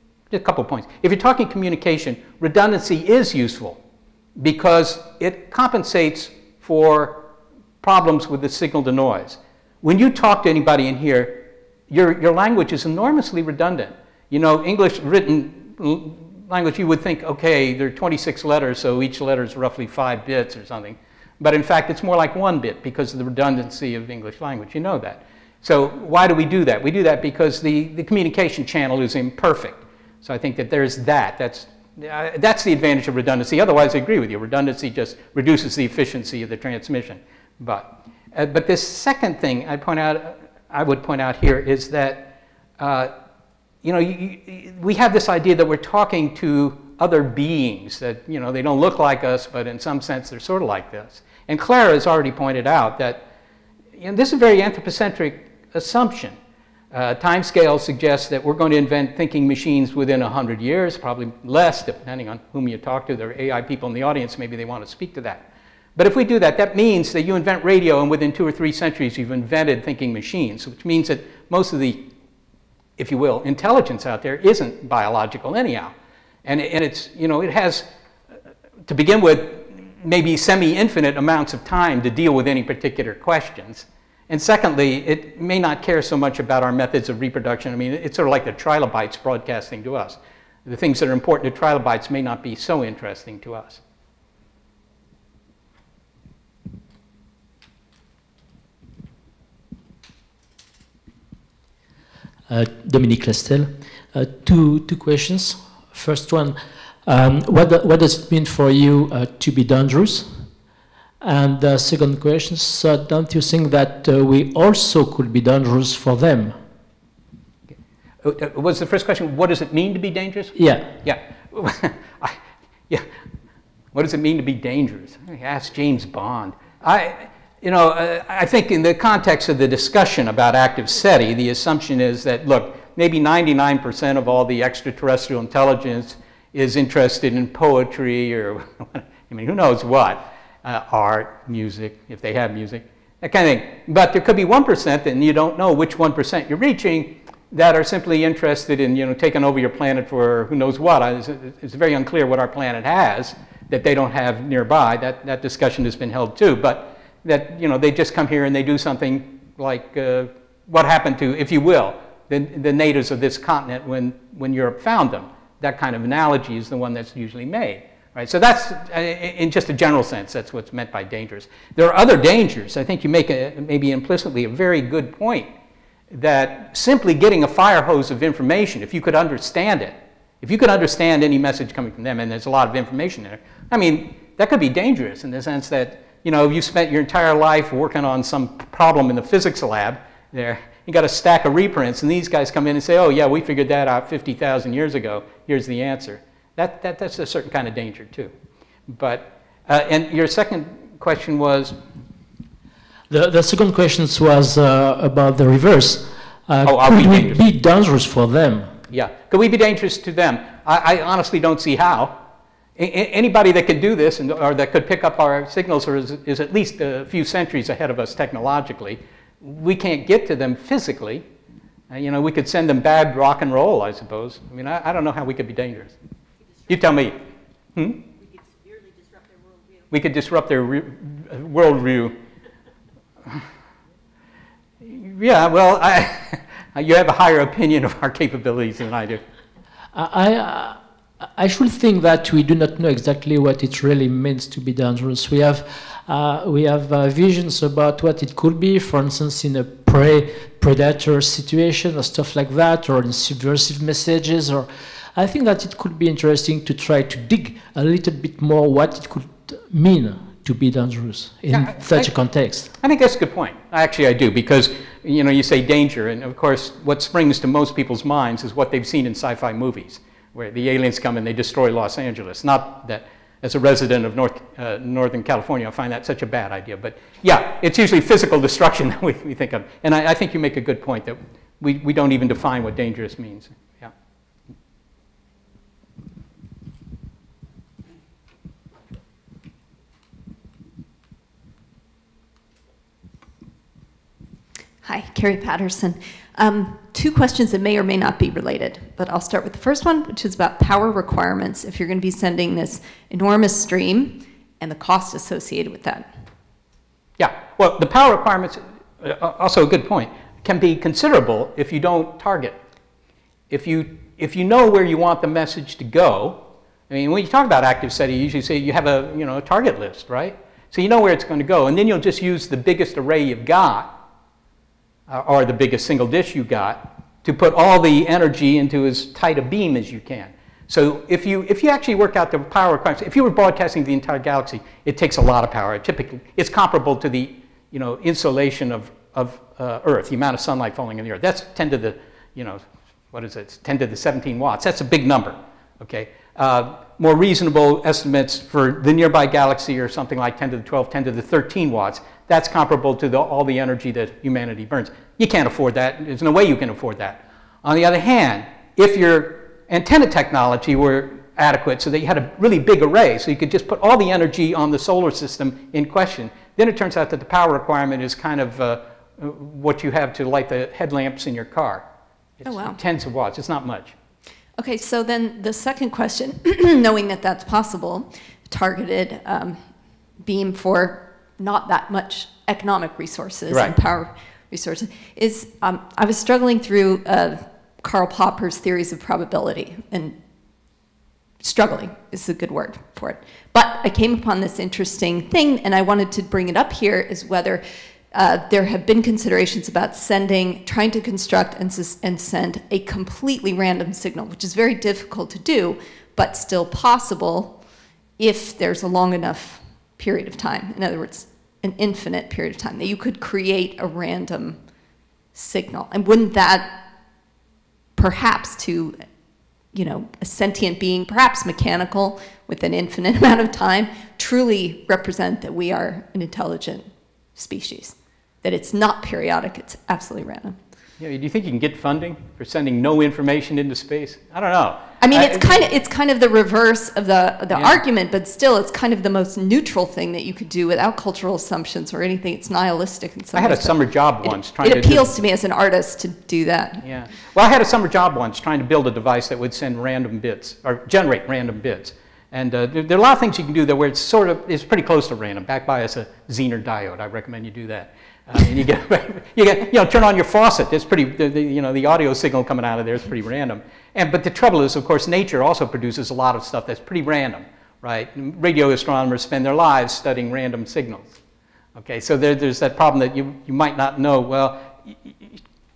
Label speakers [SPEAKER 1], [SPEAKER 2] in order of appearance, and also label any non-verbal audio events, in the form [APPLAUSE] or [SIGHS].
[SPEAKER 1] just a couple of points. If you're talking communication, redundancy is useful because it compensates for problems with the signal to noise. When you talk to anybody in here, your, your language is enormously redundant. You know, English written language, you would think, okay, there are 26 letters, so each letter is roughly five bits or something. But in fact, it's more like one bit because of the redundancy of English language. You know that. So why do we do that? We do that because the, the communication channel is imperfect. So I think that there's that. That's, uh, that's the advantage of redundancy. Otherwise, I agree with you. Redundancy just reduces the efficiency of the transmission. But, uh, but this second thing I point out, I would point out here is that, uh, you know, you, you, we have this idea that we're talking to other beings that, you know, they don't look like us, but in some sense they're sort of like this. And Clara has already pointed out that you know, this is a very anthropocentric assumption. Uh, timescale suggests that we're going to invent thinking machines within 100 years, probably less, depending on whom you talk to. There are AI people in the audience, maybe they want to speak to that. But if we do that, that means that you invent radio, and within two or three centuries, you've invented thinking machines, which means that most of the, if you will, intelligence out there isn't biological anyhow. And, and it's, you know, it has, to begin with, maybe semi-infinite amounts of time to deal with any particular questions. And secondly, it may not care so much about our methods of reproduction. I mean, it's sort of like the trilobites broadcasting to us. The things that are important to trilobites may not be so interesting to us.
[SPEAKER 2] Uh, Dominique Lestel. Uh, two, two questions. First one, um, what, what does it mean for you uh, to be dangerous? And the second question, so don't you think that uh, we also could be dangerous for them?
[SPEAKER 1] Uh, Was the first question, what does it mean to be dangerous?
[SPEAKER 2] Yeah.
[SPEAKER 1] Yeah. [LAUGHS] I, yeah. What does it mean to be dangerous? Ask James Bond. I, you know, uh, I think in the context of the discussion about active SETI, the assumption is that, look, maybe 99% of all the extraterrestrial intelligence is interested in poetry or, [LAUGHS] I mean, who knows what, uh, art, music, if they have music, that kind of thing. But there could be 1%, and you don't know which 1% you're reaching, that are simply interested in, you know, taking over your planet for who knows what. It's, it's very unclear what our planet has that they don't have nearby. That, that discussion has been held too. But that, you know, they just come here and they do something like uh, what happened to, if you will, the, the natives of this continent when, when Europe found them. That kind of analogy is the one that's usually made. Right? So that's, uh, in just a general sense, that's what's meant by dangerous. There are other dangers. I think you make a, maybe implicitly a very good point that simply getting a fire hose of information, if you could understand it, if you could understand any message coming from them, and there's a lot of information there, I mean, that could be dangerous in the sense that, you know, you spent your entire life working on some problem in the physics lab there, you got a stack of reprints, and these guys come in and say, oh, yeah, we figured that out 50,000 years ago, here's the answer. That, that, that's a certain kind of danger, too. But, uh, and your second question was,
[SPEAKER 2] The, the second question was uh, about the reverse. Uh,
[SPEAKER 1] Oh,
[SPEAKER 2] could
[SPEAKER 1] we dangerous?
[SPEAKER 2] be dangerous for them?
[SPEAKER 1] Yeah. Could we be dangerous to them? I, I honestly don't see how. A- anybody that could do this and, or that could pick up our signals or is, is at least a few centuries ahead of us technologically. we can't get to them physically. Uh, you know, we could send them bad rock and roll, I suppose. I mean, I, I don't know how we could be dangerous. You tell me. Hmm? We could disrupt their re- uh, worldview. [SIGHS] yeah, well, I, [LAUGHS] you have a higher opinion of our capabilities than I do.
[SPEAKER 2] I, I, I should think that we do not know exactly what it really means to be dangerous. We have, uh, we have uh, visions about what it could be, for instance, in a prey predator situation or stuff like that, or in subversive messages. Or I think that it could be interesting to try to dig a little bit more what it could mean to be dangerous in
[SPEAKER 1] Yeah, I-
[SPEAKER 2] such a
[SPEAKER 1] I-
[SPEAKER 2] context.
[SPEAKER 1] I think that's a good point. Actually, I do, because, you know, you say danger, and of course, what springs to most people's minds is what they've seen in sci-fi movies, where the aliens come and they destroy Los Angeles. Not that, as a resident of North, uh, Northern California, I find that such a bad idea. But yeah, it's usually physical destruction [LAUGHS] that we, we think of. And I, I think you make a good point that we, we don't even define what dangerous means. Yeah.
[SPEAKER 3] Hi, Carrie Paterson. Um, two questions that may or may not be related, but I'll start with the first one, which is about power requirements if you're going to be sending this enormous stream and the cost associated with that.
[SPEAKER 1] Yeah, well, the power requirements, uh, also a good point, can be considerable if you don't target. If you, if you know where you want the message to go, I mean, when you talk about active SETI, you usually say you have a, you know, a target list, right? So you know where it's going to go, and then you'll just use the biggest array you've got, or the biggest single dish you got, to put all the energy into as tight a beam as you can. So if you, if you actually work out the power requirements, if you were broadcasting the entire galaxy, it takes a lot of power. Typically, it's comparable to the you know, insolation of, of uh, Earth, the amount of sunlight falling on the Earth. That's 10 to the, you know, what is it, It's 10 to the 17 watts. That's a big number, okay? Uh, more reasonable estimates for the nearby galaxy are something like 10 to the 12, 10 to the 13 watts. That's comparable to the, all the energy that humanity burns. You can't afford that. There's no way you can afford that. On the other hand, if your antenna technology were adequate so that you had a really big array, so you could just put all the energy on the solar system in question, then it turns out that the power requirement is kind of uh, what you have to light the headlamps in your car. It's
[SPEAKER 3] Oh, wow.
[SPEAKER 1] tens of watts. It's not much.
[SPEAKER 3] Okay, so then the second question, [CLEARS THROAT] knowing that that's possible, targeted um, beam for not that much economic resources
[SPEAKER 1] Right.
[SPEAKER 3] and power resources, is um, I was struggling through uh, Karl Popper's theories of probability and struggling is a good word for it. But I came upon this interesting thing, and I wanted to bring it up here is whether uh, there have been considerations about sending, trying to construct and, sus- and send a completely random signal, which is very difficult to do, but still possible if there's a long enough period of time. In other words, an infinite period of time, that you could create a random signal. And wouldn't that perhaps to you know a sentient being perhaps mechanical with an infinite [LAUGHS] amount of time truly represent that we are an intelligent species that it's not periodic it's absolutely random
[SPEAKER 1] Yeah, do you think you can get funding for sending no information into space? I don't know.
[SPEAKER 3] i mean it's kind of it's kind of the reverse of the the
[SPEAKER 1] Yeah.
[SPEAKER 3] argument but still it's kind of the most neutral thing that you could do without cultural assumptions or anything it's nihilistic in some
[SPEAKER 1] I had a
[SPEAKER 3] ways, but
[SPEAKER 1] summer job
[SPEAKER 3] it-
[SPEAKER 1] once trying to
[SPEAKER 3] it
[SPEAKER 1] to.
[SPEAKER 3] appeals to me as an artist to do that
[SPEAKER 1] Yeah. Well, I had a summer job once trying to build a device that would send random bits or generate random bits. And uh, there, there are a lot of things you can do there where it's sort of it's pretty close to random. Back bias a Zener diode. I recommend you do that. You get [LAUGHS] you get you know turn on your faucet. It's pretty the, the, you know the audio signal coming out of there is pretty random. And but the trouble is, of course, nature also produces a lot of stuff that's pretty random, right? Radio astronomers spend their lives studying random signals. Okay, so there, there's that problem that you, you might not know. Well,